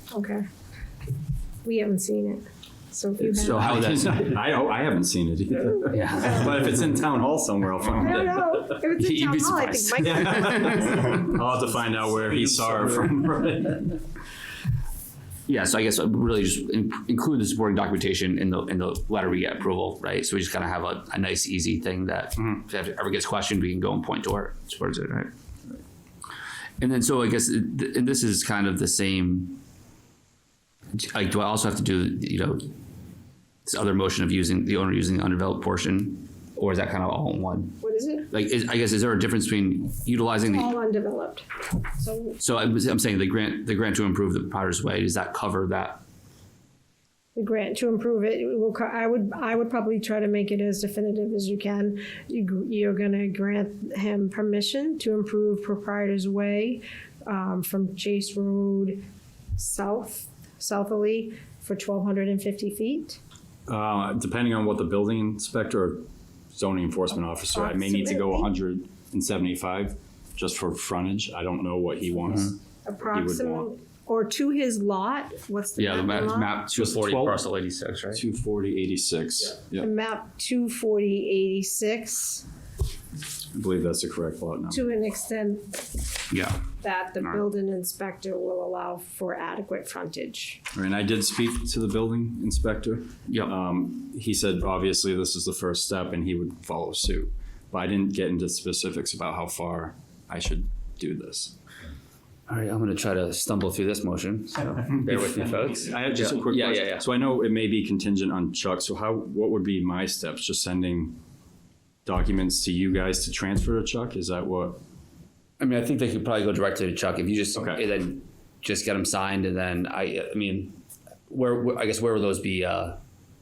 Okay. We haven't seen it. So if you So have. how that's, I, don't- I haven't seen it either. Yeah. But if it's in town hall somewhere, I'll I find don't it. know. If it's in You'd town be hall, I think surprised. Mike, I'll have to find out where he saw it from. Yeah, so I guess uh, really just in- include the supporting documentation in the, in the letter we get approval, right? So we just kind of have a, a nice, easy thing that if it ever gets questioned, we can go and point to where it supports it, right? And then, so I guess, uh, th- and this is kind of the same, like, do I also have to do, you know, this other motion of using, the owner using the undeveloped portion? Or is that kind of all in one? what is it? Like, is, I guess, is there a difference between utilizing the? All undeveloped. So So I'm, I'm saying the grant, the grant to improve the Potter's Way, does that cover that? the grant to improve it, it will, co- I would, I would probably try to make it as definitive as you can. You, gr- you're gonna grant him permission to improve Proprietor's Way, um, from Chase Road south, southerly for twelve hundred and fifty feet. Uh, depending on what the building inspector or zoning enforcement officer, I may need to go hundred and seventy-five just for frontage. I don't know what he wants. Approximate, want. or to his lot, what's the Yeah, the map map, lot? map two forty 12? parcel eighty-six, right? Two forty eighty-six. Yeah, The map two forty eighty-six, I believe that's the correct lot number. to an extent Yeah. that the building inspector will allow for adequate frontage. And I did speak to the building inspector. Yep. Um, he said, obviously, this is the first step and he would follow suit. But I didn't get into specifics about how far I should do this. All right, I'm gonna try to stumble through this motion, so bear with me, folks. I have just a Yeah. quick Yeah, question. yeah, yeah. So I know it may be contingent on Chuck, so how, what would be my steps? Just sending documents to you guys to transfer to Chuck? Is that what? I mean, I think they could probably go directly to Chuck if you just, Okay. and then just get them signed and then I, I mean, where, where- I guess where would those be, uh,